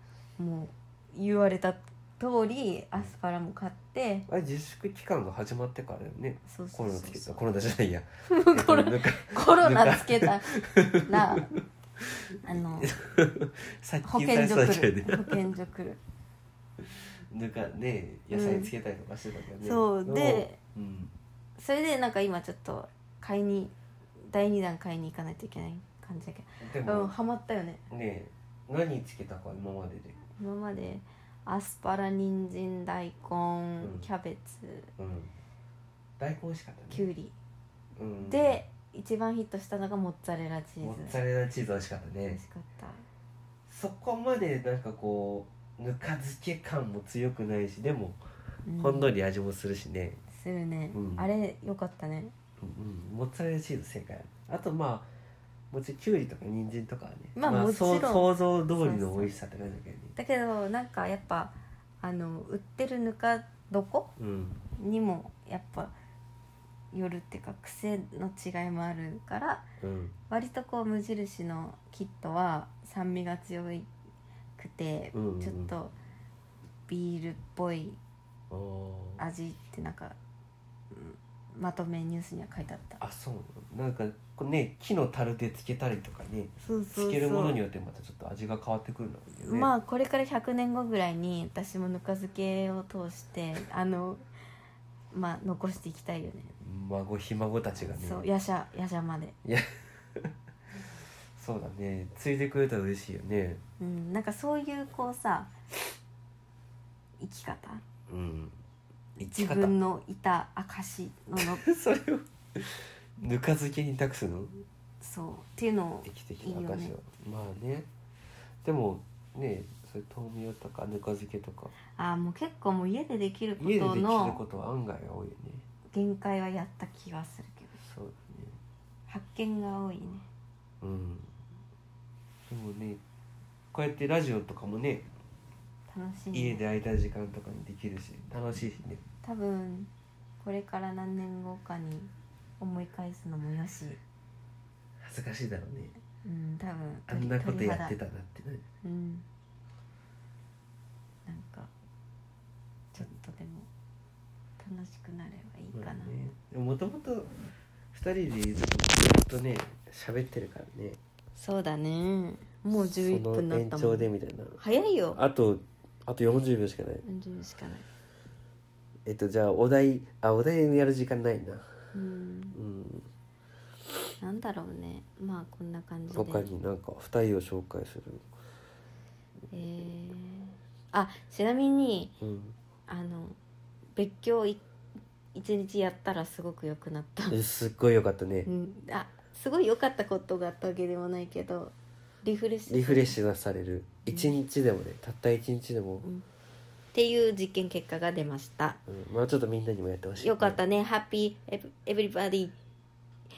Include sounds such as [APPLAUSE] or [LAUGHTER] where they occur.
もう言われた通りアスパラも買ってあれ自粛期間が始まってからよねそうそコうロナそつけうそたうコロナじゃないやえっ [LAUGHS] コとロ [LAUGHS] ぬかコロナつけたら [LAUGHS] あの殺保菌されてただ健所け来でる保健所来るぬかね野菜つけたりとかしてたけどねそうでうんそれでなんか今ちょっと買いに第2弾買いに行かないといけない感じだけでど、うん、もハマったよねね何つけたか今までで今までアスパラ人参大ん根キャベツうん大根美味しかったねきゅうりうんで一番ヒットしたのがモッツァレラチーズモッツァレラチーズ美味しかった美ね味しかったそこまでなんかこうぬか漬け感も強くないしでもうんほんのり味もするしね、するね、うんあれよかったねうんうん、モッツァレラチーズ正解あとまあもちろんきゅうりとか人参とかはねまあもちろそうん想像通りの美味しさって感じだけどねだけどなんかやっぱあの売ってるぬか床うんにもやっぱよるっていうか癖の違いもあるからうん割とこう無印のキットは酸味が強くて、うんうんちょっとビールっぽいあー味ってなんか、うんまとめニュースには書いてあったあそうなんかこれね木の樽でつけたりとかねそうそうそうつけるものによってまたちょっと味が変わってくるのもいいよね、まあこれから100年後ぐらいに私もぬか漬けを通してあのまあ残していきたいよね孫ひ孫たちがねそう夜叉夜叉まで、そうだねついでくれたら嬉しいよねうん、なんかそういうこうさ生き方うん生き自方分のいた証のの [LAUGHS] それをぬか漬けに託すのそうっていうのを生きてきたいいよ証をねまあねでもねそれ豆苗とかぬか漬けとかああもう結構もう家でできるこ家ででときるのことは案外多いよね限界はやった気がするけどそうだね発見が多いねうんでもねこうやってラジオとかもね楽しい、ね、家で空いた時間とかにできるし楽しいしね多分これから何年後かに思い返すのもよし、恥ずかしいだろうねうん、多分あんなこと鳥やっ肌てたなってねうんなんかちょっとでも楽しくなればいいかな、もともと2人でずっとね喋ってるからねそうだねもう11そ分のなっ延たも長んでみたいな早いよあとあと40秒しかない40しかないえっとじゃあお題あお題やる時間ないなうんうんなんだろうねまあこんな感じで他になんか2人を紹介するえー、あちなみにうんあの別居をい一日やったらすごく良くなった、えすっごいよかったねうん、あすごい良かったことがあったわけでもないけどリフレッシュリフレッシュなされるうん一日でもねたった一日でもう、んっていう実験結果が出ましたうん、まあちょっとみんなにもやってほしい、よかったねハッピーエブエブリバディ